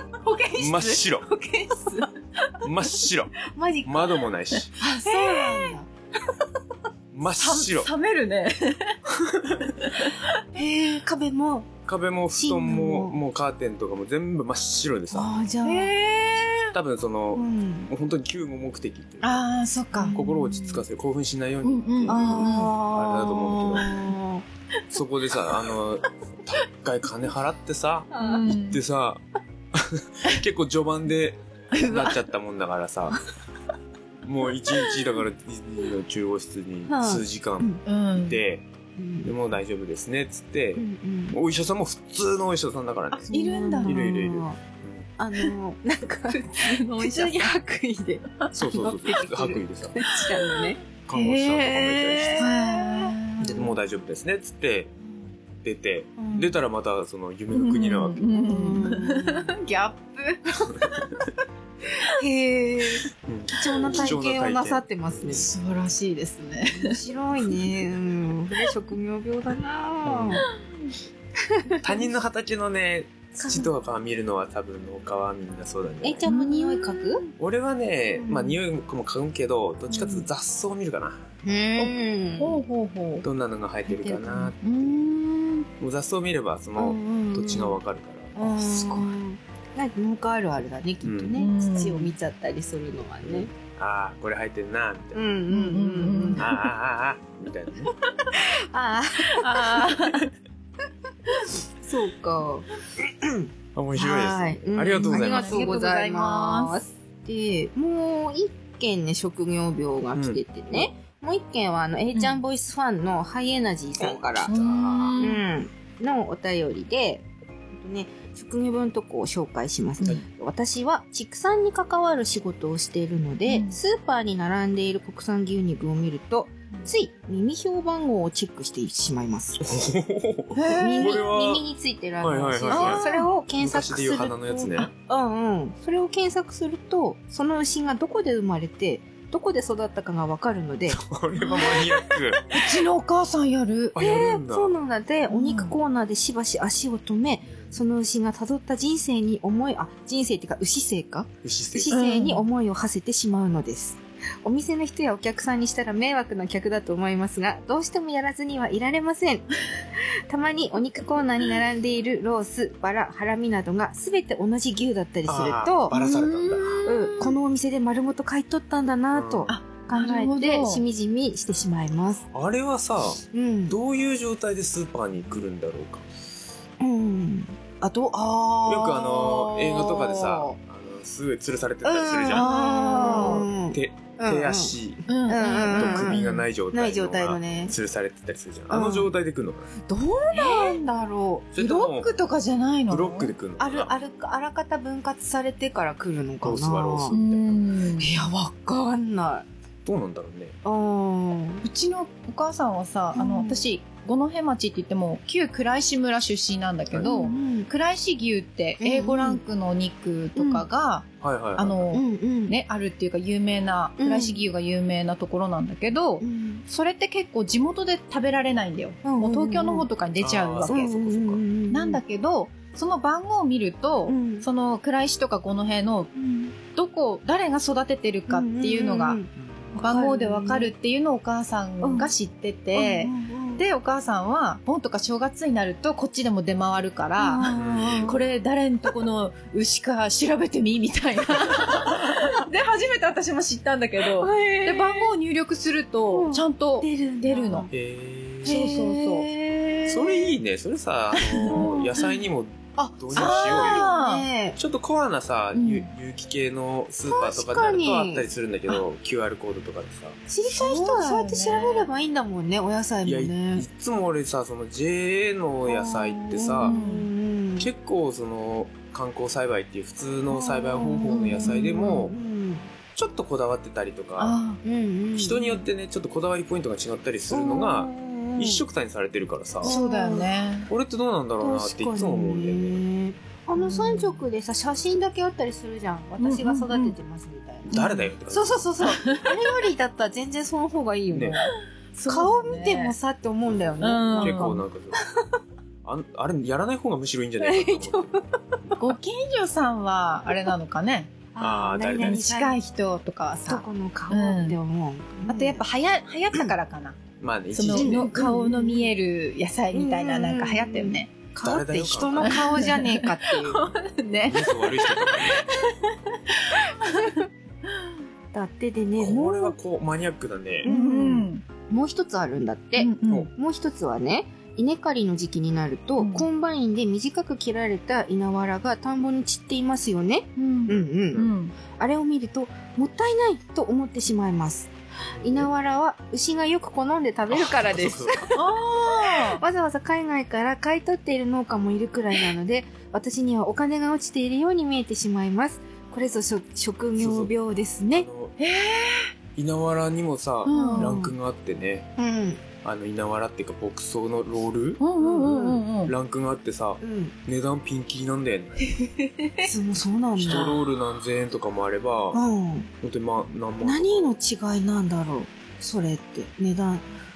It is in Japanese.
保健室真っ白。保健室真っ白。マジか。窓もない し。あ、そうなん真っ白。冷めるねだ。へえ、壁も。壁も布団シーも、ンももうカーテンとかも全部真っ白でさ。ああ、じゃあ。多分その、うもん。う本当に救護目的っていうか。ああそっか心を落ち着かせる、興奮しないようにってうんいううんあれだと思うけど。あそこでさ、あの、高い金払ってさ、うん行ってさ、 結構序盤でなっちゃったもんだから さ、もう一日だからディズニーの中央室に数時間うんいて、ーうんでもう大丈夫ですね、っつってう、んうんお医者さんも普通のお医者さんだからね。いるんだいるいるいるあの、なんか、普普通に白衣で。そうそうそうそう、白衣でさ、ちゃうの ね。看護師さんとかもいたりしてへで、へもう大丈夫ですね、っつって出て、うん出たらまたその夢の国なわけ。うんううんんうんギャッへえ。うん貴重な体験をなさってますねプ。素晴らしいですね面白いね。うん。これ職業病だな。他人の畑のね、土とか見るのは多分農家はみんなそうだえねち。ゃんも匂い嗅ぐ？俺はね、うんまあ匂いも嗅ぐけど、どっちかっていうと雑草を見るかな。うんほうほうほどんなのが生えてるかな。ううんもう雑草を見ればその土地がわかるから。あすごい。なんか農家あるあるだねきっとね、うん土を見ちゃったりするのはね。ああ、これ生えてんな、みたいな。んうんうんああああああ、みたいなね。あああーそうか。あ面白いですはね。ありがとうございますありがとうございます。で、もう一件ね、職業病が来ててね。もう一件は、あの、A ちゃんボイスファンのハイエナジーさんから、ううんん、のお便りで、ほんとね、職業病のとこを紹介します。はい私は畜産に関わる仕事をしているので、うんスーパーに並んでいる国産牛肉を見ると、つい耳標番号をチェックしてしまいます。へー耳これは耳についてるあの、はいはいはいはいそれを検昔索です言うると花のやつね。 うんうんそれを検索するとその牛がどこで生まれてどこで育ったかがわかるのでこれはマニアッ ク。うちのお母さんやるあ、やるんだ。そうなのでうんお肉コーナーでしばし足を止めその牛が辿った人生に思いあ人生っていうか牛生か牛ステー牛キ。生に思いを馳せてしまうのです、お店の人やお客さんにしたら迷惑な客だと思いますがどうしてもやらずにはいられませんたまにお肉コーナーに並んでいるロースバラハラミなどが全て同じ牛だったりするあーとバラされたんだ。うんこのお店で丸ごと買い取ったんだなうとん考なるほえてどしみじみしてしまいます。あれはさ、うん。どういう状態でスーパーに来るんだろうか。うん。あと、あーよくあの、映画とかでさ、あのすごい吊るされてたりするじゃん。ゃんうん手、手、足うんとうん首がない状態のがない状態のね吊るされてたりするじゃん。あの状態で来るのかどうなんだろう。それブともロックとかじゃないなのブロックで来るのかあなる、ある、あらかた分割されてから来るのかな。ロースはロースうんいや、わかんない。どうなんだろうね。あーうちのお母さんはさ、あの、うん私、五戸町って言っても、旧倉石村出身なんだけど、うん倉石牛ってうん A5 ランクのお肉とかが、はいはい、はい。あの、うんうんね、あるっていうか有名な、うん倉石牛が有名なところなんだけど、うんそれって結構地元で食べられないんだよ。うんうんもうんう東京の方とかに出ちゃうわあーけ。そっかそっかなんだけど、その番号を見ると、うんその倉石とか五戸のうんどこ、誰が育ててるかっていうのが、うんうん番号でわかるっていうのをお母さんが知ってて、うんで、お母さんは、盆とか正月になるとこっちでも出回るから、あーこれ誰んとこの牛か調べてみ みたいな。で、初めて私も知ったんだけど、へで、ー番号を入力するうとん、ちゃんと出るんだ出るの。えそうそうそうへーそれいいね。それさ、あの うん野菜にもあどうにしようよあーねちょっとコアなさ、うん有有機系のスーパーとかに確なかるとにあったりするんだけど、QR コードとかでさ。知りたい人はそうやってそうだよね調べればいいんだもんねお野菜いや、もいねいつも俺さ、その JA の野菜ってうさん、うんうん結構その観光栽培っていう普通の栽培方法の野菜でもう、んちょっとこだわってたりとか、あうんうんうん人によってね、ちょっとこだわりポイントが違ったりするのうが、んうん一色体にされてるからさー、そうだよね。俺ってどうなんだろうなっていつも思うんだよね。ねあの三色でさ写真だけあったりするじゃん私が育ててますみたいな、誰だよって感じ。そうそうそうそうあれよりだったら全然その方がいいよねね顔見てもさって思うんだよね、うん結構なんかあんあれやらない方がむしろいいんじゃないかと思ってご近所さんは、あれなのかね。あー誰々何近いい人とかはどさ。この顔って思う、あとやっぱはや、流行ったからかな。まあねそ一時のねの顔の見える野菜みたいな、なんか流行ったよね。顔って人の顔じゃねえかっていうね。人相悪い人とかだってでねねこれもはうこうマニアックだうねん。もう一つあるんだって、うんもう一つはね稲刈りの時期になると、うんコンバインで短く切られた稲わらが田んぼに散っていますよね、う。うんんうんうん。あれを見るともったいないと思ってしまいます稲わらは牛がよく好んで食べるからですそうそうあわざわざ海外から買い取っている農家もいるくらいなので私にはお金が落ちているように見えてしまいますこれぞ職職業病ですあねのーえ稲わらにもさううんん。ランクがあってねうんあの稲わらっていうか牧草のロールうんうんうんうん。ランクがあってさうん値段ピンキリなんだよねそうそうなん1だロール何千円とかもあればうん本当にまあ何万何の違いなんだろうそれって値段